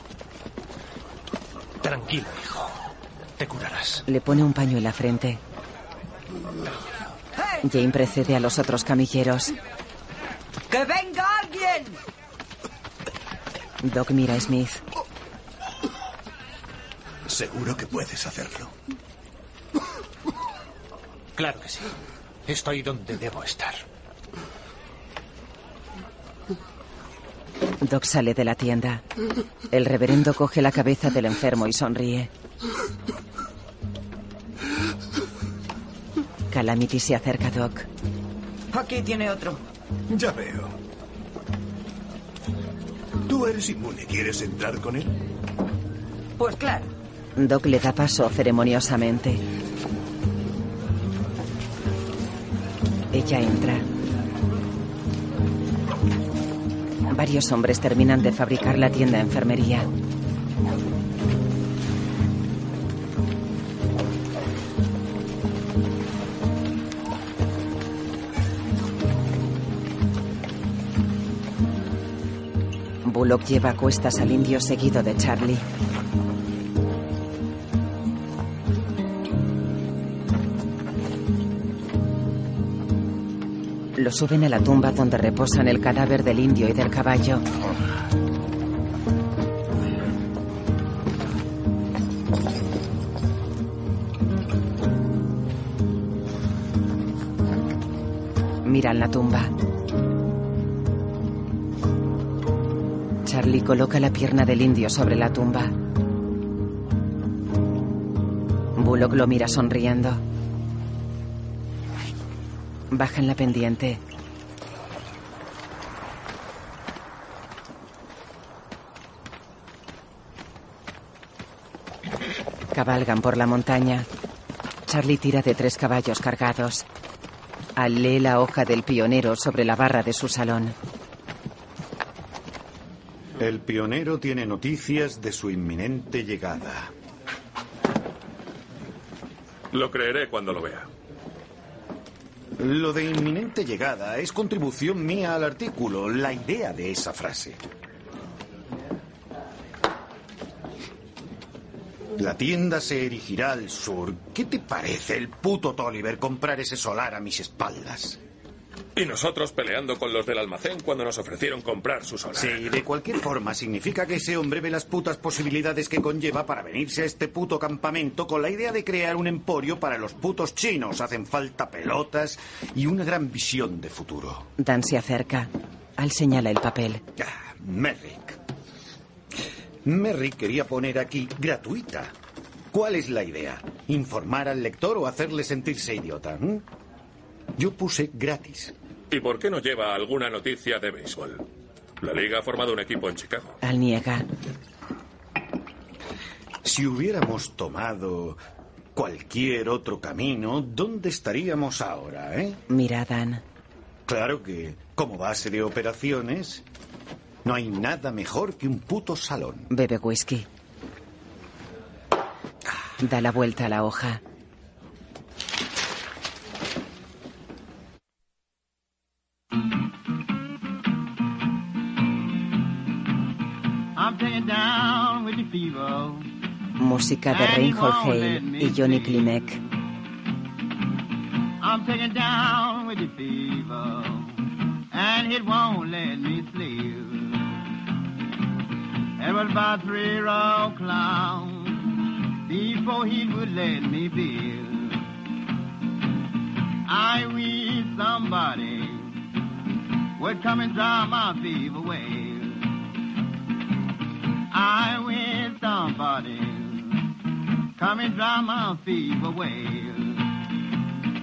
Tranquilo, hijo. Te curarás. Le pone un paño en la frente. Jane precede a los otros camilleros. ¡Que venga alguien! Doc mira a Smith. Seguro que puedes hacerlo. Claro que sí. Estoy donde debo estar. Doc sale de la tienda. El reverendo coge la cabeza del enfermo y sonríe. Calamity se acerca a Doc. Aquí tiene otro. Ya veo. Tú eres inmune. ¿Quieres entrar con él? Pues claro. Doc le da paso ceremoniosamente. Ella entra. Varios hombres terminan de fabricar la tienda de enfermería. Bullock lleva a cuestas al indio seguido de Charlie. Lo suben a la tumba donde reposan el cadáver del indio y del caballo. Miran la tumba. Charlie coloca la pierna del indio sobre la tumba. Bullock lo mira sonriendo. Bajan la pendiente. Cabalgan por la montaña. Charlie tira de tres caballos cargados. Al lee la hoja del pionero sobre la barra de su salón. El pionero tiene noticias de su inminente llegada. Lo creeré cuando lo vea. Lo de inminente llegada es contribución mía al artículo, la idea de esa frase. La tienda se erigirá al sur. ¿Qué te parece el puto Tolliver comprar ese solar a mis espaldas? Y nosotros peleando con los del almacén cuando nos ofrecieron comprar su solar. Sí, de cualquier forma, significa que ese hombre ve las putas posibilidades que conlleva para venirse a este puto campamento con la idea de crear un emporio para los putos chinos. Hacen falta pelotas y una gran visión de futuro. Dan se acerca. Al señala el papel. Ah, Merrick. Merrick quería poner aquí gratuita. ¿Cuál es la idea? ¿Informar al lector o hacerle sentirse idiota? ¿m? Yo puse gratis. ¿Y por qué no lleva alguna noticia de béisbol? La liga ha formado un equipo en Chicago. Al niega. Si hubiéramos tomado cualquier otro camino, ¿dónde estaríamos ahora, eh? Mira a Dan. Claro que, como base de operaciones, no hay nada mejor que un puto salón. Bebe whisky. Da la vuelta a la hoja. Música de Reinhold Hale y Johnny Klimek. I'm taken down with the fever, and it won't let me sleep. It was about three o'clock before he would let me be. I wish somebody would come and drive my fever away. I wish somebody come and drive my fever away.